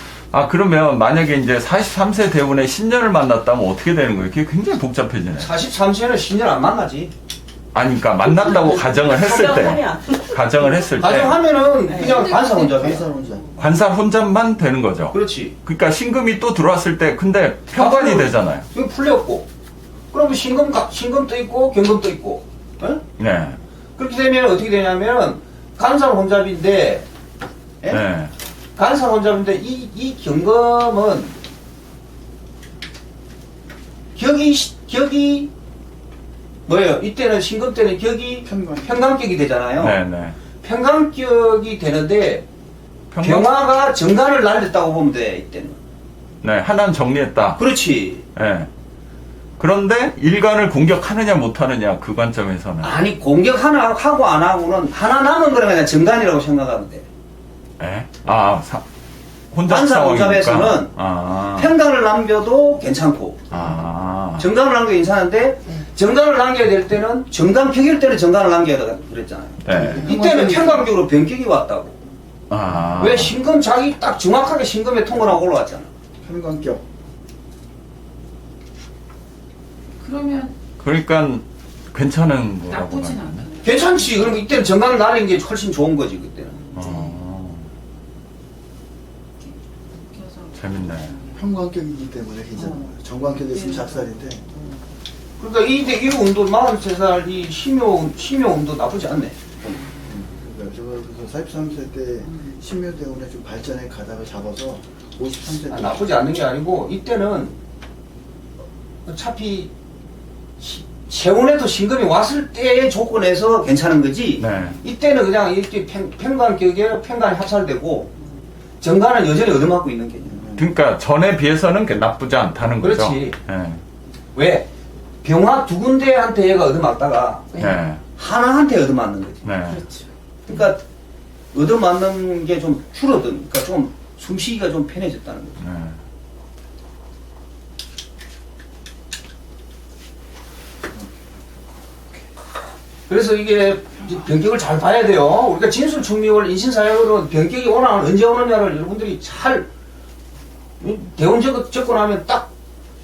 아, 그러면 만약에 이제 43세 대운에 신년을 만났다면 어떻게 되는 거예요? 그게 굉장히 복잡해지네. 43세는 신년 안 만나지. 아니, 그러니까 만났다고 가정을 했을 때. 가정을 했을 때. 가정하면은 네. 그냥 반사 혼잡이야. 회사 혼자. 관살 혼잡만 되는 거죠. 그렇지. 그러니까 신금이 또 들어왔을 때, 근데 평관이 앞으로- 되잖아요. 이거 풀렸고. 그러면 신금, 가- 신금 떠 있고, 경금 떠 있고. 어? 네. 그렇게 되면 어떻게 되냐면, 간살 혼잡인데, 예? 네. 간살 혼잡인데, 이, 이 경금은, 격이, 시- 격이, 뭐예요? 이때는 신금 때는 격이 편관. 평강격이 되잖아요. 네, 네. 평강격이 되는데, 평관? 병화가 정관을 날렸다고 보면 돼, 이때는. 네, 하나는 정리했다. 그렇지. 네. 그런데 일간을 공격하느냐 못하느냐 그 관점에서는 아니 공격 하나 하고 안 하고는 하나 남은 거는 그냥 정단이라고 생각하면 돼. 예? 아 사- 혼잡 반사 상황이니까 혼잡에서는 아, 평강을 남겨도 괜찮고 아. 정강을 남겨도 괜찮은데 정강을 남겨야 될 때는 정강 격일 때는 정강을 남겨야 된다 그랬잖아요. 네. 이때는 평강적으로 변격이 왔다고. 아. 왜 신금 자기 딱 정확하게 신금에 통과하고 올라왔잖아. 편관격 그러면 그러니까 괜찮은 거라고 나쁘진. 않아요. 괜찮지. 그럼 이때는 정강을 날린 게 훨씬 좋은 거지 그때는. 어, 재밌네. 편관격이기 때문에 괜찮은 거예요. 정관격이었으면 작살인데 그러니까 이 운도 43살 이 심요 심요 운도 나쁘지 않네. 그러니까 저 그래서 43세 때 신묘 때문에 좀 발전해 가다가 잡아서 53세 때 아, 나쁘지 않는 게 아니고 이때는 어차피 시- 세운에도 신금이 왔을 때의 조건에서 괜찮은 거지. 네. 이때는 그냥 이렇게 팽, 팽관격에 팽관이 합살되고 정관은 여전히 얻어맞고 있는 개념. 그러니까 전에 비해서는 그 나쁘지 않다는 거죠. 그렇지. 예. 왜? 병화 두 군데한테 얘가 얻어맞다가 네. 네. 하나한테 얻어맞는 거지. 네. 그렇죠. 그러니까 얻어맞는 게 좀 줄어든, 그러니까 좀 숨쉬기가 좀 편해졌다는 거죠. 네. 그래서 이게 변격을 잘 봐야 돼요. 우리가 진술 충미월 인신사역으로 변격이 오나 언제 오느냐를 여러분들이 잘 대원 적- 접근하면 딱